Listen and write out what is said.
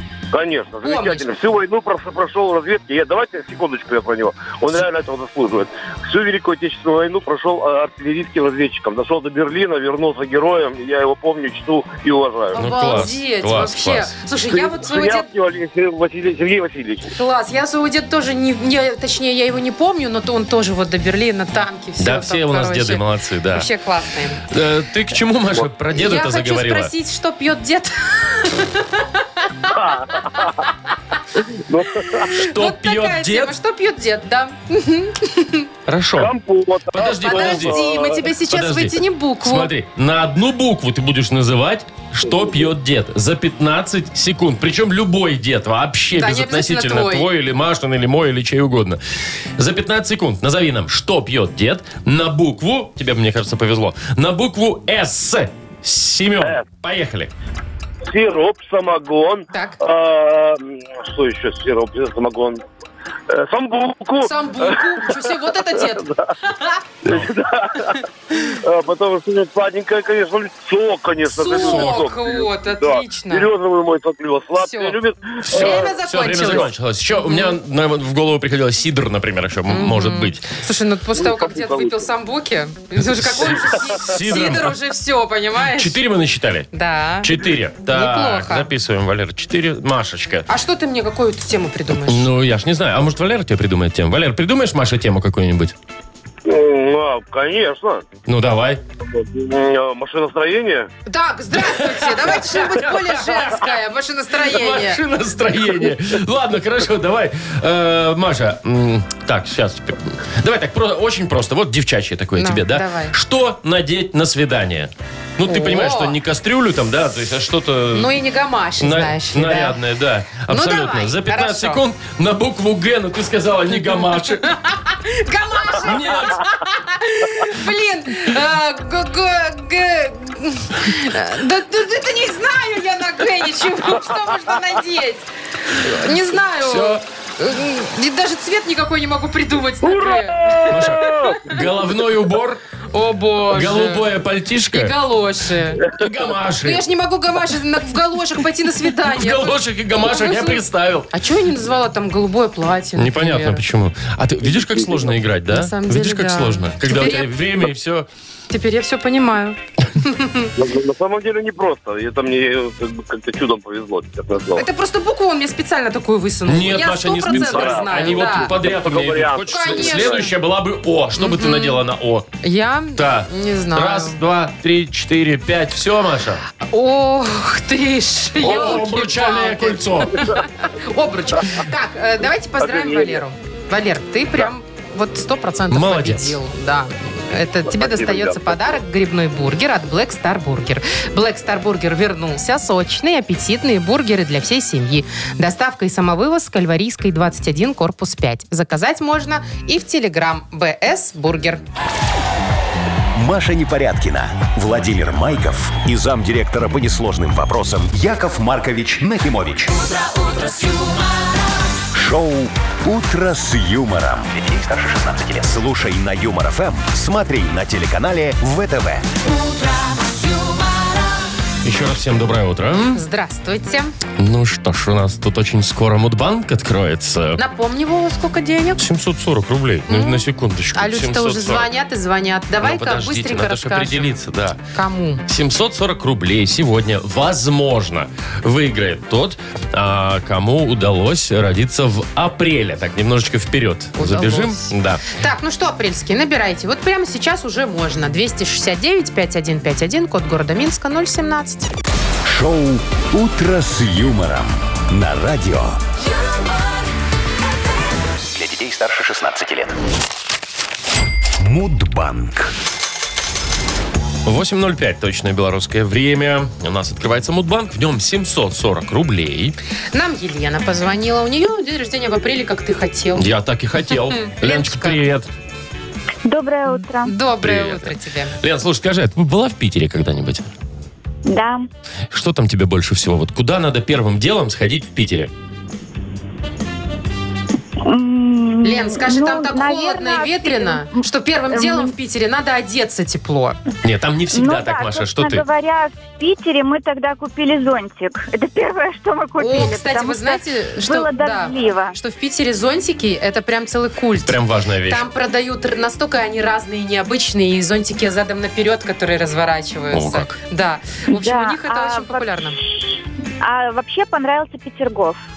Конечно, замечательно. Всю войну прос- прошел в разведке. Я, давайте секундочку я про него. Он реально этого заслуживает. Всю Великую Отечественную войну прошел э, артиллерийским разведчиком. Дошел до Берлина, вернулся героем. Я его помню, чту и уважаю. Ну, класс, Обалдеть, класс, вообще. класс. Слушай, А, я вот своего деда... Свинявский Валерий- Сергей Василий- Сергей Васильевич. Класс, я своего деда тоже не, не- Точнее, я его не помню, но то он тоже вот до Берлина, танки, все. да, там, все у нас короче, деды молодцы, да. Вообще классные. Э, ты к чему, Маша, про я деда-то хочу заговорила? спросить, что пьет дед? Ну, Что вот пьет такая дед? тема. Что пьет дед, да. Хорошо. компот. Подожди, подожди. Подожди, мы тебе сейчас Подожди. вытянем букву. Смотри, на одну букву ты будешь называть, что пьет дед за 15 секунд. Причем любой дед, вообще Да, не безотносительно обязательно твой. твой. или Машин, или мой, или чей угодно. За 15 секунд назови нам, что пьет дед на букву, тебе, мне кажется, повезло, на букву «С». Семен, «С». поехали. Сироп, самогон. Так. А, м, что еще сироп, самогон? Э, Самбуку. Самбуку. Ничего себе, вот это дед. А, Потом что-нибудь сладенькое, конечно, сок, конечно. Сок, конечно, вот, Да. отлично. Березовый мой сок любил, сладкий Всё. любит. Э, Время Все, время закончилось. закончилось. Еще у меня на- в голову приходило сидр, например, еще м- может быть. Слушай, ну после того, как как-нибудь дед получится. выпил самбуки, это уже какой он же си- Сидором. сидор уже все, понимаешь? Четыре мы насчитали. Да. Четыре. Так, Э. Неплохо. записываем, Валер. Четыре. Машечка. А что ты мне какую-то тему придумаешь? Ну, я ж не знаю. А может, Валера тебе придумает тему? Валер, придумаешь, Маша, тему какую-нибудь? М, а, конечно. Ну, давай. М, а, Машиностроение. Так, здравствуйте. Давайте что-нибудь более женское. Машиностроение. Машиностроение. Ладно, хорошо, давай. Э, Маша, м, так, сейчас. Давай так, про- очень просто. Вот девчачье такое Ну, тебе, да? давай. Что надеть на свидание? Ну, ты О. понимаешь, что не кастрюлю там, да, то есть, а что-то... Ну и не гамаш, на- знаешь. ли, да. нарядное, да. Ну, Абсолютно. давай, За 15 хорошо. секунд на букву Г, но ты сказала не гамаши. Гамаши! Нет. Блин! э, г- г- г- Да да- да не знаю я на Г ничего. Что можно надеть? Не Всё. знаю. Э, И даже цвет никакой не могу придумать на Г. Маша, головной убор, О боже. голубое И пальтишко галоши. и Ну, гамаши. я ж не могу гамаши на- в галошах пойти на В свидание. галошах и гамашах я представил. А чего я не назвала там голубое платье? Непонятно например? почему. А ты видишь, как сложно играть, да? На самом видишь, деле, как да. сложно. Когда у Теперь тебя я- время и все. Теперь я все понимаю. На, на самом деле непросто. Это мне э, как бы как-то чудом повезло, честно слово. Это просто букву он мне специально такую высунул. Нет, Ну, я Маша, не 100% специально. знаю, Они да. вот подряд у меня идут. Вариант. Хочешь, Конечно. следующая была бы О. Что бы ты надела на О? Я Да. не знаю. Раз, два, три, четыре, пять. Все, Маша. Ох ты ж, О, ёлки-палки. обручальное кольцо. Обруч. Так, э, давайте поздравим Ожерелье. Валеру. Валер, ты прям вот сто процентов Молодец. победил. Да. Это тебе Спасибо, достается ребят. подарок грибной бургер от Black Star Burger. Black Star Burger вернулся. Сочные, аппетитные бургеры для всей семьи. Доставка и самовывоз с Кальварийской 21, корпус 5. Заказать можно и в Telegram BS Бургер. Маша Непорядкина, Владимир Майков и замдиректора по несложным вопросам Яков Маркович Нахимович. Шоу Утро с юмором. Для детей старше 16 лет. Слушай на юмор ФМ, смотри на телеканале ВТВ. Еще раз всем доброе утро. Здравствуйте. Ну что ж, у нас тут очень скоро Мудбанк откроется. Напомню, Вова, сколько денег? 740 рублей, Ну, на, на секундочку. А люди-то уже 740. звонят и звонят. Ну, Давай-ка подождите, быстренько надо же расскажем. определиться, да. Кому? 740 рублей сегодня, возможно, выиграет тот, а, кому удалось родиться в апреле. Так, немножечко вперед Удалось. забежим. Да. Так, ну что, апрельские, набирайте. Вот прямо сейчас уже можно. 269-5151, код города Минска, 017. Шоу Утро с юмором на радио. Для детей старше 16 лет. Мудбанк. 8.05 точное белорусское время. У нас открывается Мудбанк, в нем 740 рублей. Нам Елена позвонила. У нее день рождения в апреле, как ты хотел. Я так и хотел. Леночка, Леночка. привет. Доброе утро. Доброе Привет. утро тебе. Лен, слушай, скажи, а ты была в Питере когда-нибудь? Да, Что там тебе больше всего? Вот куда надо первым делом сходить в Питере? Лен, скажи, там так холодно Ну, наверное, Эм. и ветрено, что первым м, делом в Питере надо одеться тепло. Нет, там не всегда ну, так, да, Маша. Что собственно ты? говоря, в Питере мы тогда купили зонтик. Это первое, что мы купили. О, кстати, потому вы что знаете, что, было да, дождливо. что в Питере зонтики – это прям целый культ. Прям важная вещь. Там продают р- настолько они разные, необычные, и зонтики задом наперед, которые разворачиваются. О, как. Ну, Да. В общем, Да, у них это а очень популярно. А вообще понравился Петергоф.